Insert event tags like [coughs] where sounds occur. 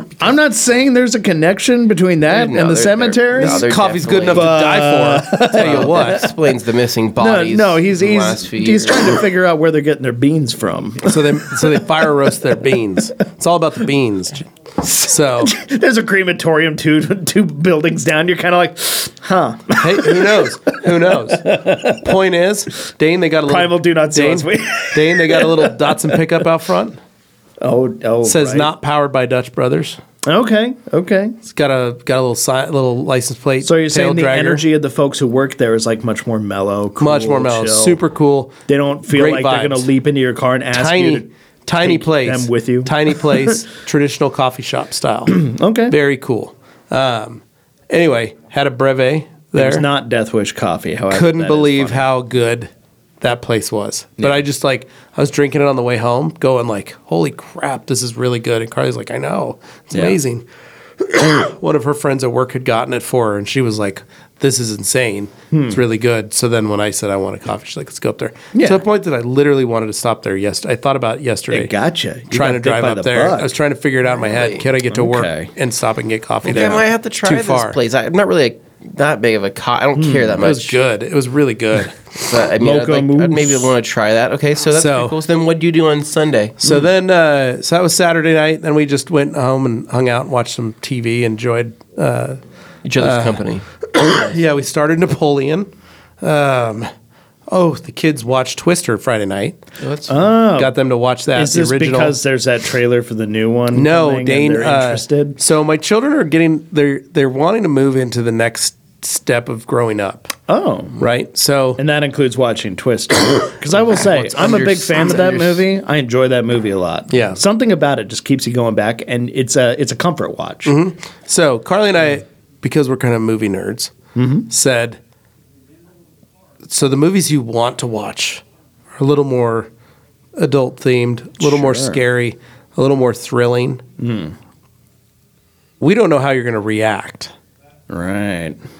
I'm not saying there's a connection between that No, and the they're- they're- cemetery. no, Oh, they're this coffee's good enough definitely- to die for. I'll [laughs] tell you Uh, [laughs] that what. explains the missing No, bodies. no, he's in the he's, last few he's years. trying to figure out where they're getting their beans from. So they so they fire roast their beans. It's all about the beans. So There's a crematorium two [laughs] two buildings down. You're kind of like, huh? hey, who knows? Who knows? Point is, Dane, they got a little Primal do not sue Dane, us. We- Dane, they got a little Datsun pickup out front. Oh, oh. Says right. not powered by Dutch Brothers. Okay, okay. It's got a got a little si- little license plate. So you're saying tail the dragger. energy of the folks who work there is like much more mellow, cool, much more mellow, chill. super cool. They don't feel like great they're vibes. going to leap into your car and ask you. tiny, To, tiny take place. them with you. [laughs] Tiny place, traditional coffee shop style. [clears throat] okay, Very cool. Um, anyway, had a brevet it's there. not Death Wish coffee. However, that Couldn't is believe funny. how good that place was. But I just like I was drinking it on the way home, going like, "Holy crap, this is really good." And Carly's like, "I know, it's Yeah. amazing." [coughs] One of her friends at work had gotten it for her, and she was like, "This is insane. It's really good." So then when I said I want a coffee, she's like, "Let's go up there." Hmm. Yeah. To the point that I literally wanted to stop there. Yes, I thought about it yesterday it gotcha. You trying got to bit drive by up the there. bug. I was trying to figure it out in my head. Can I get to Okay. work and stop and get coffee Okay, there? I might have to try this place. I- I'm not really like, that big of a co- I don't care that It was much. Hmm. good. It was [laughs] really good. But I mean, I'd, Mocha like, I'd maybe mousse. want to try that. Okay, so that's So- pretty cool. So then, what do you do on Sunday? so then, uh, so that was Saturday night. Then we just went home and hung out and watched some TV. Enjoyed. [clears throat] Uh, Each other's company. yeah, we started Napoleon. Um, oh, the kids watched Twister Friday night. That's Got them to watch that. Oh. Is the this original. because there's that trailer for the new one? coming No, and Dane. they're uh, interested. so my children are getting they're they're wanting to move into the next step of growing up, Oh, right? So And that includes watching Twister. [coughs] Because I will say, What's I'm a under- big fan of that under- movie. I enjoy that movie a lot. Yeah. Something about it just keeps you going back, and it's a it's a comfort watch. Mm-hmm. So Carly and I, because we're kind of movie nerds, said, so the movies you want to watch are a little more adult themed, a little more Sure. scary, a little more thrilling. We don't know how you're going to react. Right.